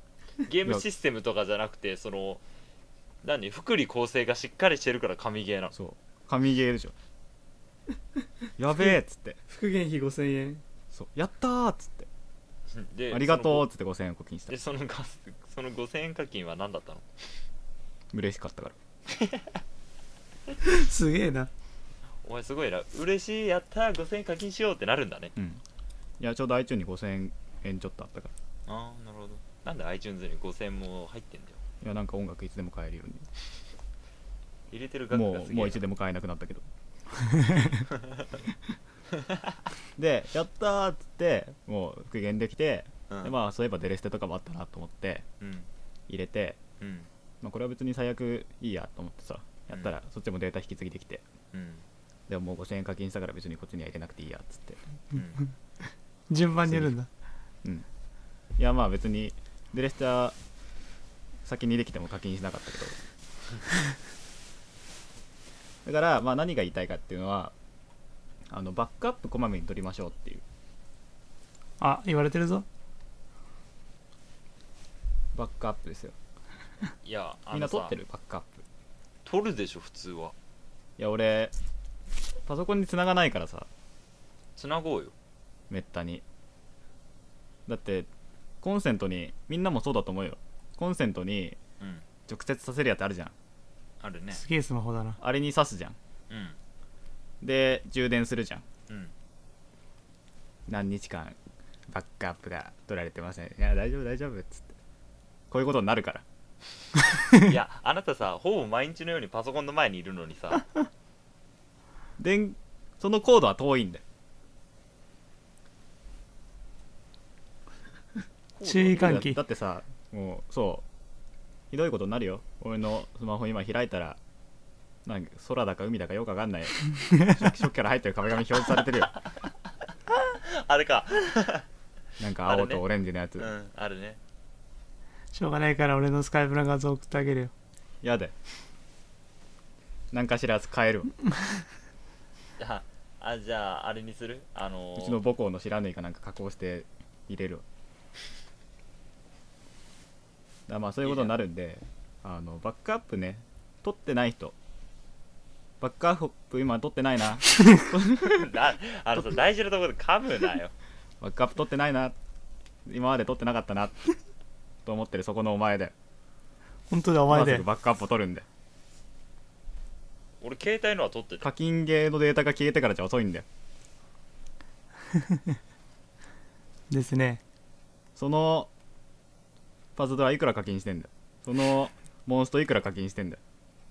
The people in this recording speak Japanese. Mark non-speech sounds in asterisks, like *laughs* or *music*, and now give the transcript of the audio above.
ゲームシステムとかじゃなくてその何福利厚生がしっかりしてるから神ゲーなのそう神ゲーで *laughs* しょやべえっつって復元費5000円そうやったーっつってでありがとうっそつって5000円課金しのたでそのガス *laughs* その5000円課金は何だったの嬉しかったから *laughs* すげえなお前すごいな嬉しいやったー5000円課金しようってなるんだねうんいやちょうど iTunes に5000円ちょっとあったからああなるほどなんで iTunes に5000円も入ってんだよいやなんか音楽いつでも変えるよう入れてるに額がもすうげえもなういつでも買えなくなったけど *laughs* でやったーっつってもう復元できて、うんでまあそういえばデレステとかもあったなと思ってうん入れて、うんまあ、これは別に最悪いいやと思ってさやったらそっちもデータ引き継ぎできて、うんでももう5000円課金したから別にこっちには入れなくていいやっつって *laughs* うん順番にやるんだうんいやまあ別にデレステは先にできても課金しなかったけど *laughs* だからまあ何が言いたいかっていうのはあのバックアップこまめに取りましょうっていうあ言われてるぞバックアップですよいやあのさみんな取ってるバックアップ取るでしょ普通はいや俺パソコンに繋がないからさつなごうよめったにだってコンセントにみんなもそうだと思うよコンセントにうん直接させるやつあるじゃんあるねすげえスマホだなあれに挿すじゃんうんで充電するじゃんうん何日間バックアップが取られてませんいや大丈夫大丈夫っつってこういうことになるから *laughs* *laughs* いやあなたさほぼ毎日のようにパソコンの前にいるのにさ電そのコードは遠いんだよ注意喚起だってさもうそうひどいことになるよ俺のスマホ今開いたらなんか空だか海だかよくわか *laughs* んない初期初期から入ってる壁紙表示されてるよ *laughs* あ *laughs* れかなんかあれ青ねとオレンジのやつ、うんあるねしょうがないから俺のスカイプの画像送ってあげるよやだよ何かしら変えるわああじゃああれにするあのうー *laughs* ちの母校の知らねえかなんか加工して入れるわだからまあそういうことになるんであのバックアップね取ってない人バックアップ今取ってないななあのさ大事なところで噛むなよバックアップ取ってないな今まで取ってなかったなと思ってるそこのお前で本当だおお前すでぐバックアップを取るんで俺携帯のは *laughs* 撮ってた課金ゲーのデータが消えてからじゃ遅いんだよですねそのパズドラいくら課金してんだよそのモンストいくら課金してんだよ